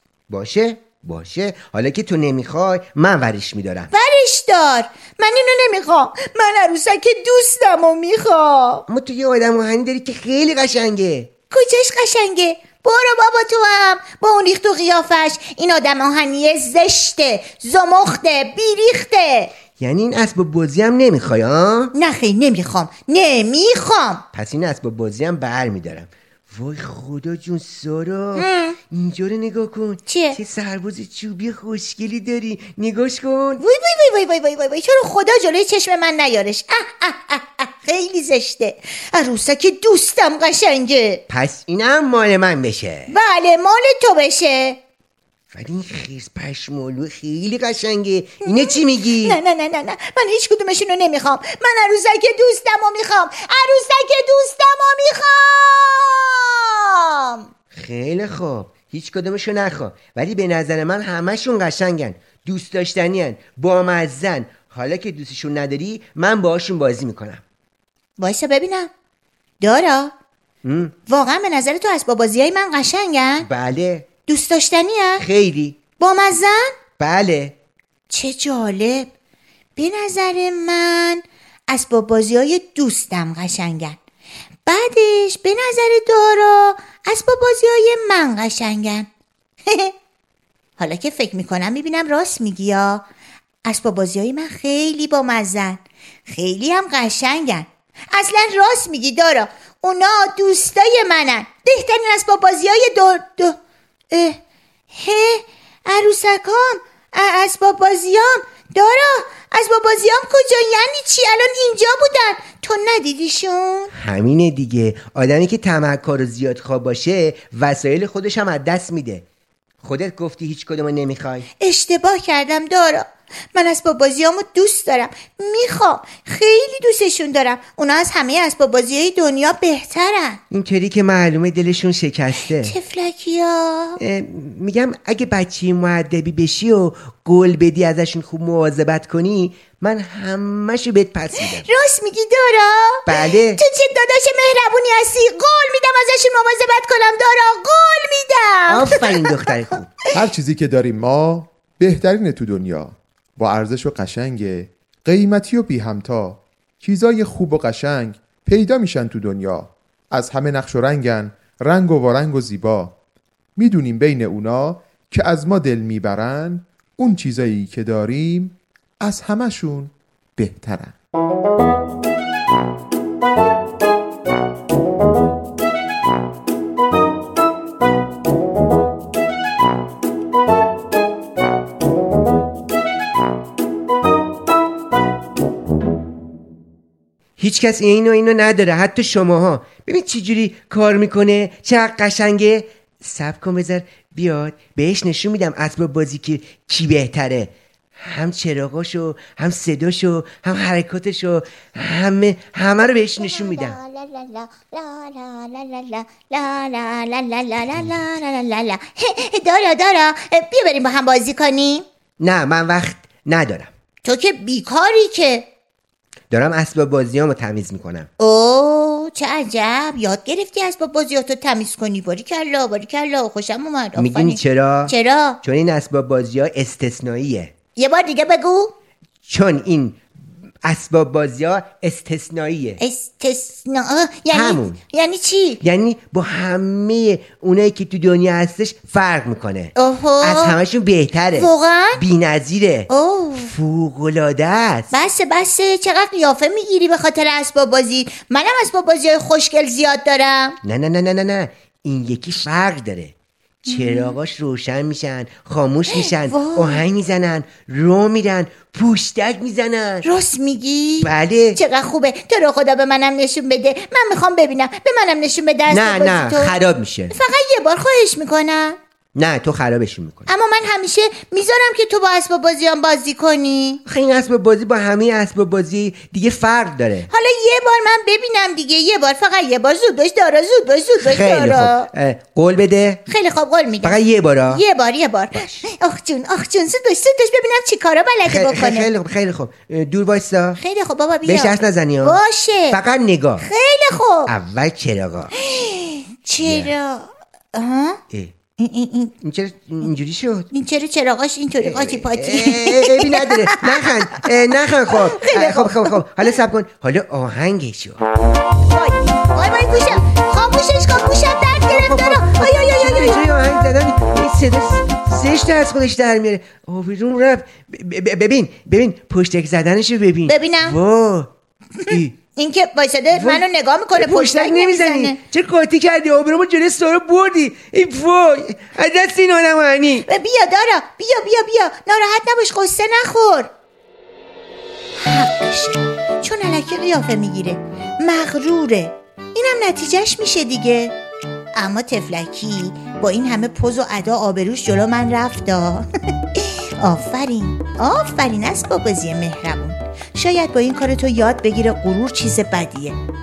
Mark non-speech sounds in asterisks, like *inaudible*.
باشه باشه حالا که تو نمیخوای من ورش میدارم برش دار من اینو نمیخوام من عروسک دوستم و میخوام اما تو یه آدم آهنی داری که خیلی قشنگه کجاش قشنگه برو بابا تو هم با اون ریخت و قیافش این آدم آهنیه زشته زمخته بیریخته یعنی این اسباب بازی هم نمیخوای ها نه خیلی نمیخوام نمیخوام پس این اسباب بازی هم بر میدارم وای خدا جون سارا هم. اینجا رو نگاه کن چیه؟ چه سرباز چوبی خوشگلی داری نگاش کن وای وای وای وای وای وای وای چرا خدا جلوی چشم من نیارش اه اه اه اه خیلی زشته عروسک دوستم قشنگه پس اینم مال من بشه بله مال تو بشه ولی این خیز پشمالو خیلی قشنگه اینه چی میگی؟ نه نه نه نه نه من هیچ کدومشون رو نمیخوام من عروسک دوستم رو میخوام عروسک دوستم رو میخوام خیلی خوب هیچ کدومشو نخوا ولی به نظر من همشون قشنگن دوست داشتنین بامزن حالا که دوستشون نداری من باهاشون بازی میکنم وایسا ببینم دارا واقعا به نظر تو اسباب بازیای من قشنگن بله دوست داشتنی خیلی با مزن بله چه جالب به نظر من اسباب بازی های دوستم قشنگن بعدش به نظر دارا اسباب بازی های من قشنگن حالا که فکر میکنم میبینم راست میگی یا اسباب بازی های من خیلی با مزن خیلی هم قشنگن اصلا راست میگی دارا اونا دوستای منن بهترین اسباب بازی های دو, دو... اه، هه عروسکام ا- اسباب بازیام دارا اسباب بازیام کجا یعنی چی الان اینجا بودن تو ندیدیشون همینه دیگه آدمی که تمکار و زیاد خواب باشه وسایل خودش هم از دست میده خودت گفتی هیچ کدومو نمیخوای اشتباه کردم دارا من اسباب بازیامو دوست دارم میخوام خیلی دوستشون دارم اونا از همه اسباب بازی های دنیا بهترن اینطوری که معلومه دلشون شکسته تفلکیا اه، میگم اگه بچه معدبی بشی و گل بدی ازشون خوب مواظبت کنی من همهشو بهت پس *laughs* میدم راست میگی دارا بله. تو چه داداش مهربونی هستی قول میدم ازشون مواظبت کنم دارا قول میدم آفرین دختر خوب هر چیزی که داریم ما بهترین تو دنیا با ارزش و قشنگ قیمتی و بی همتا چیزای خوب و قشنگ پیدا میشن تو دنیا از همه نقش و رنگن رنگ و وارنگ و زیبا میدونیم بین اونا که از ما دل میبرن اون چیزایی که داریم از همشون بهترن هیچکس اینو اینو نداره حتی شماها ببین چجوری کار میکنه چه قشنگه سب کن بذار بیاد بهش نشون میدم اسباب بازی که کی بهتره هم چراغاشو هم صداشو هم حرکاتشو همه همه رو بهش نشون میدم لا لا لا لا لا لا لا لا لا لا لا لا لا لا لا لا لا لا لا. هه، *laughs* دارا دارا بیا بریم با هم بازی کنیم نه من وقت ندارم تو که بیکاری که دارم اسباب بازیامو تمیز میکنم او چه عجب یاد گرفتی از با بازیاتو تمیز کنی باری کلا باری کلا خوشم اومد میدونی آفرین. چرا چرا چون این اسباب بازی ها استثنائیه یه بار دیگه بگو چون این اسباب بازی ها استثنائیه استثناء یعنی همون. یعنی چی یعنی با همه اونایی که تو دنیا هستش فرق میکنه اوهو. از همشون بهتره واقعاً؟ بی نظیره اوه فوقلاده است بسه بسه چقدر قیافه میگیری به خاطر اسباب بازی منم اسباب بازی های خوشگل زیاد دارم نه نه نه نه نه نه این یکیش فرق داره چراغاش روشن میشن خاموش میشن وای. آهنگ میزنن رو میرن پوشتک میزنن راست میگی بله چقدر خوبه تو رو خدا به منم نشون بده من میخوام ببینم به منم نشون بده نه اسباب بازی نه تو. خراب میشه فقط یه بار خواهش میکنم نه تو خرابشون میکنی اما من همیشه میذارم که تو با اسباب بازیام بازی کنی آخه این اسباب بازی با همه اسباب بازی دیگه فرق داره حالا یه بار من ببینم دیگه یه بار فقط یه بار زود باش دارا زود باش زود باش خیلی دارا خوب اه، قول بده خیلی خوب قول میدم فقط یه بارا یه بار یه بار آخ جون آخ جون زود باش زود باش ببینم چی کارا بلده خ- خ- بکنه خیلی خوب خیلی خوب اه، دور وایسا خیلی خوب بابا بیا بهش دست نزنی ها باشه خب. فقط نگاه خیلی خوب اول چراغا چرا آه؟ اه، این- این- این- این چرا اینجوری *laughs* شد این چرا چراغاش اینطوری قاطی پاتی اه، عیبی نداره نخند اه، نخند خب *laughs* خیلی خب، اه، خب خب خب حالا سب کن حالا آهنگشو وای وای وای گوشم خاموشش کن گوشم درد گرفت *laughs* دارا آی آی آی خب. آی چرا آی. اینجوری آهنگ زدن این صدا زشت از خودش در میاره آبروم رفت ب- ب- ببین ببین پشتک زدنشو ببین ببینم. وا *laughs* ای. این که وایساده منو نگاه میکنه پشتک نمیزنی چرا قاطی کردی آبرومو جلوی سارا بردی ای وای از دست این آدم هنی بیا دارا بیا بیا بیا ناراحت نباش قصه نخور حقش چون علکی قیافه میگیره مغروره اینم نتیجهش میشه دیگه اما تفلکی با این همه پوز و ادا آبروش جلو من رفتا آفرین آفرین است با بازی مهربون شاید با این کار تو یاد بگیره غرور چیز بدیه